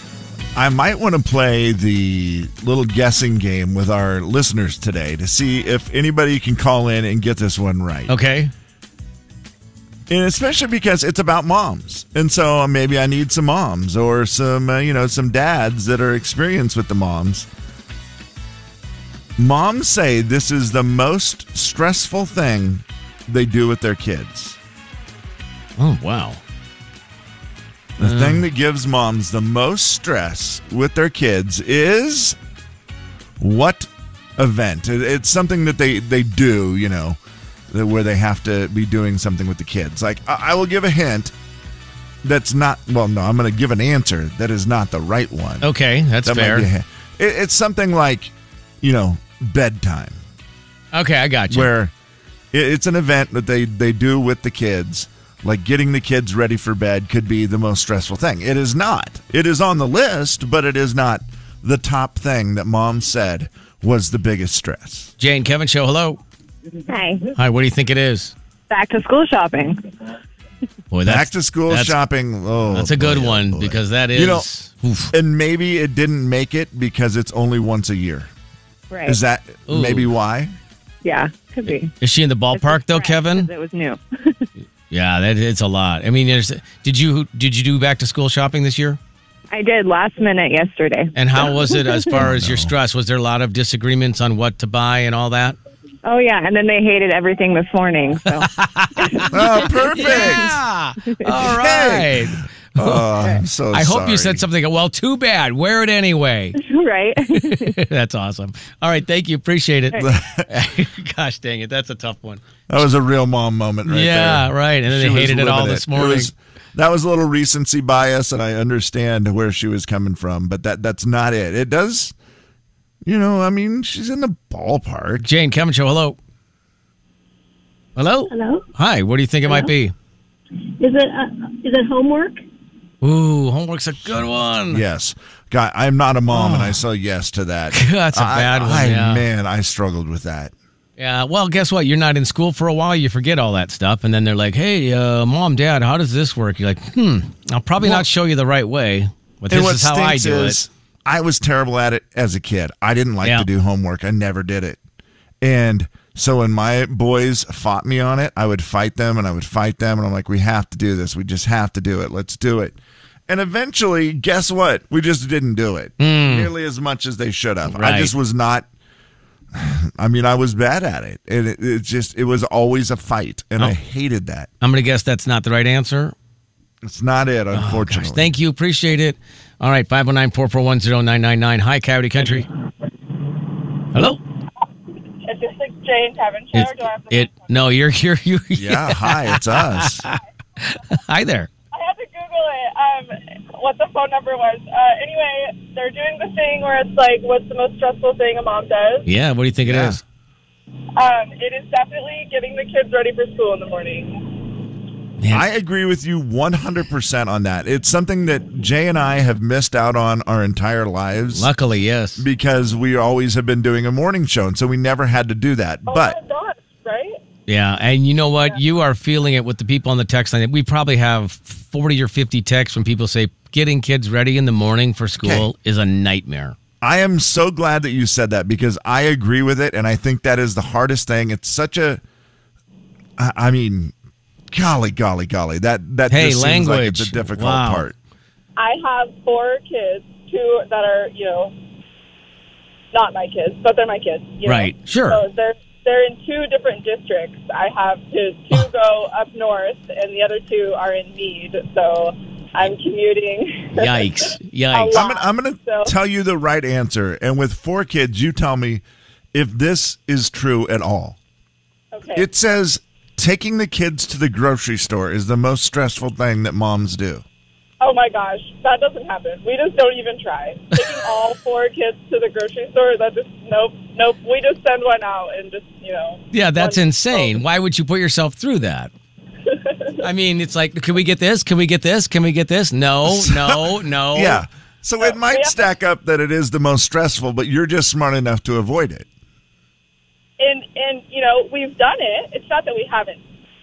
I might want to play the little guessing game with our listeners today to see if anybody can call in and get this one right. Okay. And especially because it's about moms. And so uh, maybe I need some moms or some, uh, you know, some dads that are experienced with the moms. Moms say this is the most stressful thing they do with their kids. Oh, wow. The Mm. thing that gives moms the most stress with their kids is what event? It- It's something that they they do, you know, that- where they have to be doing something with the kids. Like I, I will give a hint. That's not well. No, I'm going to give an answer that is not the right one. Okay, Oh, that's That might fair. be a hint. It, it's something like, you know, bedtime Okay, I got you. where it- it's an event that they they do with the kids. Like getting the kids ready for bed could be the most stressful thing. It is not. It is on the list, but it is not the top thing that mom said was the biggest stress. Jane Kevin show. Hello. Hi. Hi. What do you think it is? Back to school shopping. Boy, Back to school that's- shopping. Oh, That's a good boy, oh one boy. because that is. You know, and maybe it didn't make it because it's only once a year. Right. Is that Ooh. maybe why? Yeah, could be. is she in the ballpark though, Kevin? It was new. Yeah, that it's a lot. I mean, there's. Did you did you do back to school shopping this year? I did last minute yesterday. And how was it as far as your stress? Was there a lot of disagreements on what to buy and all that? Oh yeah, and then they hated everything this morning. So Oh, perfect. Yeah. All right. Oh, I'm so I hope you sorry. said something. Well, too bad. Wear it anyway. right. that's awesome. All right, thank you. Appreciate it. Gosh dang it, that's a tough one. That was a real mom moment right there. Yeah, right. And then they was hated it all living this morning. was- that was a little recency bias, and I understand where she was coming from, but that that's not it. It does, you know, I mean, she's in the ballpark. Jane Kevin show. Hello. Hello? Hello? Hi, what do you think it might be? Is it uh, is it homework? Ooh, homework's a good one. Yes. God, I'm not a mom, and I say yes to that. Oh. That's a I- bad one, I- yeah. Man, I struggled with that. Yeah, well, guess what? You're not in school for a while. You forget all that stuff. And then they're like, hey, uh, mom, dad, how does this work? You're like, hmm, I'll probably Well- not show you the right way, but and this what is how I stinks do is it. I was terrible at it as a kid. I didn't like to do homework. I never did it. And so when my boys fought me on it, I would fight them and I would fight them. And I'm like, we have to do this. We just have to do it. Let's do it. And eventually, guess what? We just didn't do it nearly as much as they should have. I Hmm. Right. just was not. I mean, I was bad at it, and it, it just it was always a fight, and I Oh. hated that. I'm going to guess that's not the right answer. It's not it, Oh, gosh. unfortunately. Thank you. Appreciate it. All right, oh 519 441 999. Hi, Coyote Country. Hello? Is this the Jane Kevin show? or do I have to- It, no, you're here. You, Yeah, hi, it's us. hi there. I had to Google it. Um, what the phone number was. Uh, anyway, they're doing the thing where it's like, what's the most stressful thing a mom does? Yeah, what do you think it is? Um, it is definitely getting the kids ready for school in the morning. I agree with you 100% on that. It's something that Jay and I have missed out on our entire lives. Luckily, yes. Because we always have been doing a morning show, and so we never had to do that. But Right? Yeah, and you know what? You are feeling it with the people on the text line. We probably have 40 or 50 texts when people say getting kids ready in the morning for school is a nightmare. I am so glad that you said that because I agree with it, and I think that is the hardest thing. It's such a, I I mean, golly, golly, golly. That, that Hey, just seems like it's a language. difficult Wow. part. I have four kids, two that are, you know, not my kids, but they're my kids. you know? Right, sure. So they're, they're in two different districts. I have to, two Ah. go up north, and the other two are in need. So I'm commuting. Yikes. A Yikes. lot. I'm gonna, I'm gonna So- tell you the right answer. And with four kids, you tell me if this is true at all. Okay. It says taking the kids to the grocery store is the most stressful thing that moms do. Oh my gosh, that doesn't happen. We just don't even try. Taking all four kids to the grocery store, that just nope, nope. We just send one out and just you know. Yeah, that's oh. insane. Why would you put yourself through that? I mean, it's like, can we get this? Can we get this? Can we get this? No, no, no. Yeah. So it might stack up that it is the most stressful, but you're just smart enough to avoid it. And and you know we've done it. It's not that we haven't